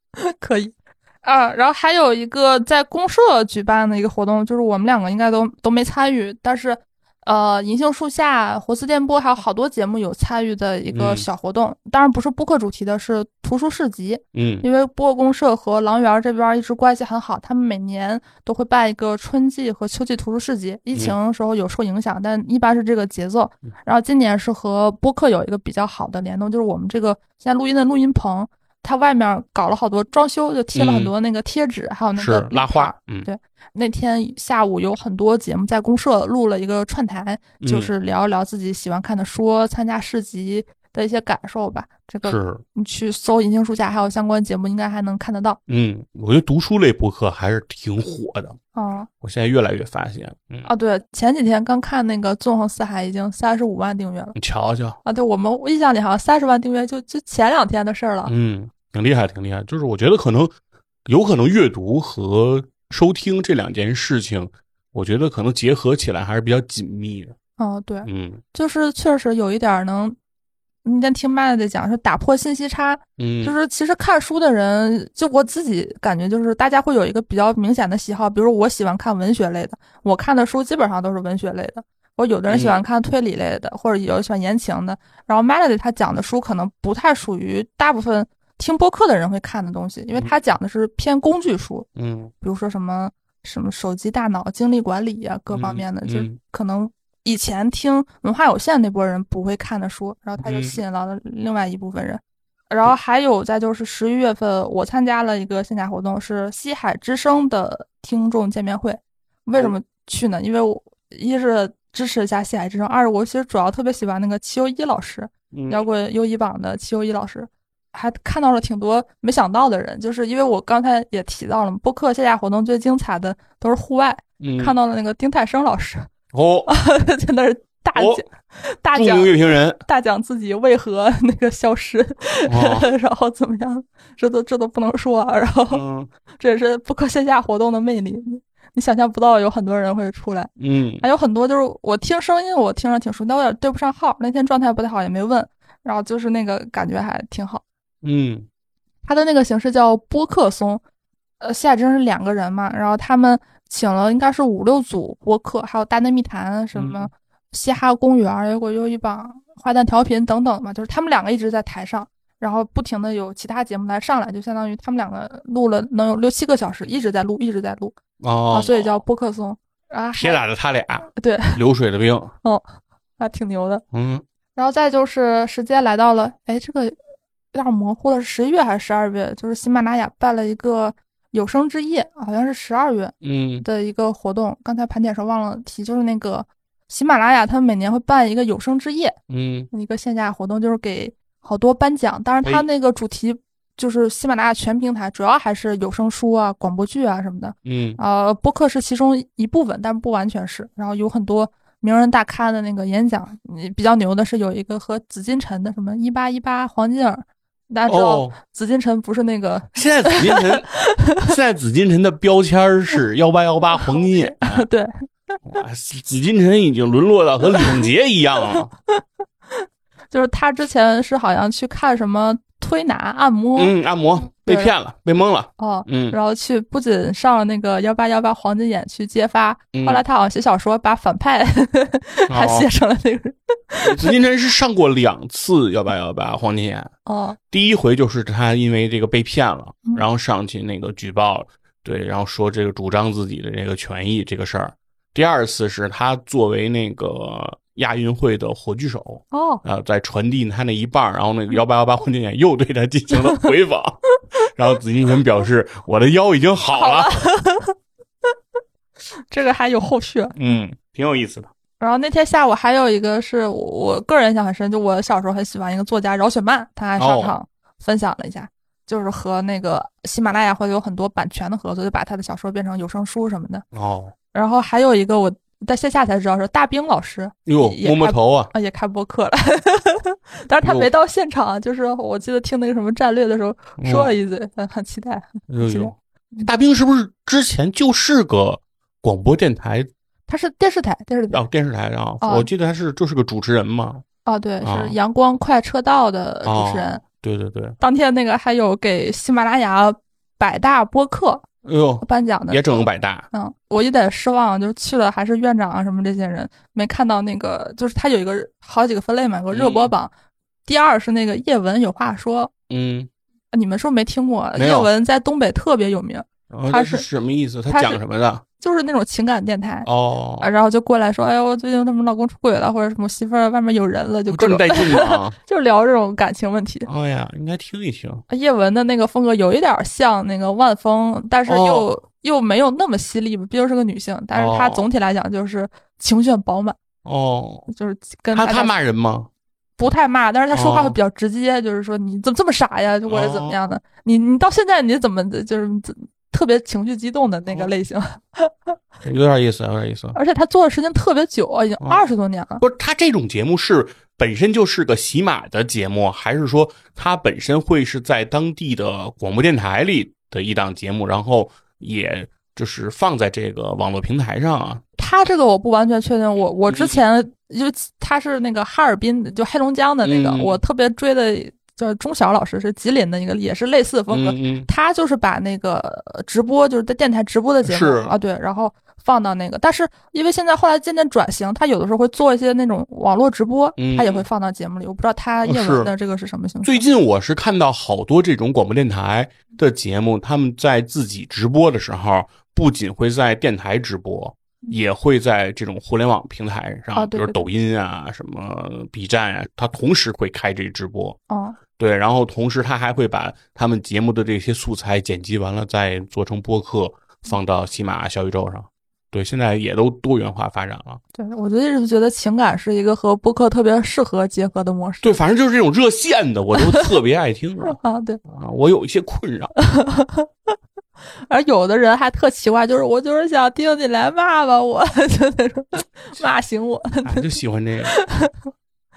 可以啊。然后还有一个在公社举办的一个活动，就是我们两个应该都都没参与，但是呃，银杏树下、活字电波还有好多节目有参与的一个嗯小活动，当然不是播客主题的，是图书市集。嗯因为播公社和狼园这边一直关系很好，他们每年都会办一个春季和秋季图书市集。疫情时候有受影响，但一般是这个节奏嗯。然后今年是和播客有一个比较好的联动，就是我们这个现在录音的录音棚，它外面搞了好多装修，就贴了很多那个贴纸，还有那嗯是个拉花。，嗯对那天下午有很多节目在公社录了一个串台，嗯就是聊一聊自己喜欢看的书，参加市集的一些感受吧。这个是你去搜银杏树下，还有相关节目，应该还能看得到。嗯，我觉得读书类博客还是挺火的，哦、我现在越来越发现，嗯，啊，对，前几天刚看那个《纵横四海》已经三十五万订阅了你瞧瞧，啊！对我们我印象里好像三十万订阅就就前两天的事儿了。嗯，挺厉害，挺厉害。就是我觉得可能有可能阅读和收听这两件事情，我觉得可能结合起来还是比较紧密的。嗯、对，嗯就是确实有一点儿能，你先听麦的讲，是打破信息差。嗯，就是其实看书的人，就我自己感觉，就是大家会有一个比较明显的喜好，比如我喜欢看文学类的，我看的书基本上都是文学类的。我有的人喜欢看推理类的，或者有的喜欢言情的。然后 Melody 他讲的书可能不太属于大部分听播客的人会看的东西，因为他讲的是偏工具书，嗯比如说什么什么手机、大脑、精力管理啊，各方嗯面的，嗯就可能以前听文化有限那波人不会看的书，然后他就嗯吸引到了另外一部分人。然后还有再就是十一月份，我参加了一个线下活动，是西海之声的听众见面会。为哦什么去呢？因为我一是支持一下西海之声，二是我其实主要特别喜欢那个齐优一老师，嗯摇滚优一榜的齐优一老师，还看到了挺多没想到的人，就是因为我刚才也提到了播客线下活动最精彩的都是户外，嗯看到了那个丁太生老师， 哦，在那儿大哦讲、大著讲名乐评 人大讲自己为何 那个消失，哦然后怎么样，这都这都不能说、啊，然后嗯这也是播客线下活动的魅力，你想象不到有很多人会出来。嗯还有很多就是我听声音，我听着挺熟，但我有点对不上号。那天状态不太好，也没问。然后就是那个感觉还挺好。 嗯它的那个形式叫播客松，呃，夏真是两个人嘛，然后他们请了应该是五六组播客，还有大内密谈什么。嗯嘻哈公园、摇滚优一榜、花旦调频等等嘛，就是他们两个一直在台上，然后不停的有其他节目来上来，就相当于他们两个录了能有六七个小时，一直在录，一直在录啊，哦，所以叫播客松啊，铁打的他俩，对，流水的兵，还挺牛的。嗯，然后再就是时间来到了，哎，这个有点模糊了，十一月还是十二月？就是喜马拉雅办了一个有生之夜，好像是十二月嗯，的一个活动。刚才盘点时候忘了提，就是那个喜马拉雅他们每年会办一个有生之夜，嗯，一个线下活动，就是给好多颁奖。当然，它哎那个主题就是喜马拉雅全平台，主要还是有声书啊、广播剧啊什么的。嗯，呃，播客是其中一部分，但不完全是。然后有很多名人大咖的那个演讲，嗯比较牛的是有一个和紫禁城的什么一八一八黄金耳，大家知道哦，紫禁城不是那个、现在紫禁城，现在紫禁城的标签儿是幺八 幺八黄金眼，对，哇紫禁城已经沦落到和李梦洁一 样了，就是他之前是好像去看什么推拿按摩、嗯，按摩被对骗了，被蒙了，哦。嗯，然后去不仅上了那个幺八幺八黄金眼去揭发，嗯后来他好像写小说，把反派 还哦写成了那个紫禁城是上过两次幺八幺八黄金眼，哦，第一回就是他因为这个被骗了嗯，然后上去那个举报，对，然后说这个主张自己的这个权益这个事儿。第二次是他作为那个亚运会的火炬手，哦，啊，在传递他那一半儿，然后那个幺八幺八黄金眼又对他进行了 回访，然后紫禁城表示我的腰已经好了，这个还有后续。嗯，挺有意思的，然后那天下午还有一个是我我个人印象很深，就我小时候很喜欢一个作家饶雪漫，她还哦上场分享了一下，就是和那个喜马拉雅会有很多版权的合作，就把她的小说变成有声书什么的。哦，然后还有一个我在线下才知道是大兵老师哟，也摸摸头啊，啊也开播课了， 但是他哟没到现场，啊就是我记得听那个什么战略的时候说了一嘴，很很期待。嗯哟是哟，大兵是不是之前就是个广播电台他是电视台，电视台哦，电视台啊，啊我记得他是就是个主持人嘛。哦，对，啊是阳光快车道的主持人。哦对对对，当天那个还有给喜马拉雅百大播客哎呦，颁奖的，也整个百大，嗯，我有点失望，就是去了还是院长啊什么这些人，没看到那个，就是他有一个好几个分类嘛，有个热播榜，第二是那个叶文有话说，嗯，你们是不是没听过？没叶有文在东北特别有名，哦他那是是什么意思？他他是讲什么的？就是那种情感电台。哦啊，然后就过来说，哎呦，我最近什么老公出轨了，或者什么媳妇儿外面有人了，就各这种么带劲吗？就聊这种感情问题。哎呀，应该听一听。叶文的那个风格有一点像那个万峰，但是又、又没有那么犀利吧，毕竟是个女性。但是她哦总体来讲就是情绪很饱满，哦，就是跟他大他家骂人吗？不太骂，但是她说话会哦比较直接，就是说你怎么这么傻呀，就或者怎么样的。你你到现在你怎么就是怎特别情绪激动的哦那个类型，有点意思，有点意思。而且她做的时间特别久，已经哦二十多年了。不是，他这种节目是本身就是个喜马的节目，还是说他本身会是在当地的广播电台里的一档节目，然后也就是放在这个网络平台上啊？她这个我不完全确定，我我之嗯前就她是那个哈尔滨就黑龙江的那个，嗯我特别追的叫钟晓老师，是吉林的一个，也是类似风格。嗯嗯，他就是把那个呃直播，就是在电台直播的节目是啊，对，然后放到那个。但是因为现在后来渐渐转型，他有的时候会做一些那种网络直播，嗯他也会放到节目里。我不知道他哦叶是文的这个是什么形式。最近我是看到好多这种广播电台的节目，他们在自己直播的时候，不仅会在电台直播，也会在这种互联网平台上，嗯啊对对比如抖音啊、什么 B 站啊，它同时会开这直播。哦对，然后同时他还会把他们节目的这些素材剪辑完了，再做成播客，放到喜马、小宇宙上。对，现在也都多元化发展了。对，我就一直觉得情感是一个和播客特别适合结合的模式。对，反正就是这种热线的，我都特别爱听啊 啊，对，啊，我有一些困扰。而有的人还特奇怪，就是我就是想听你来骂吧我， 就那种骂醒我，啊，就喜欢这个。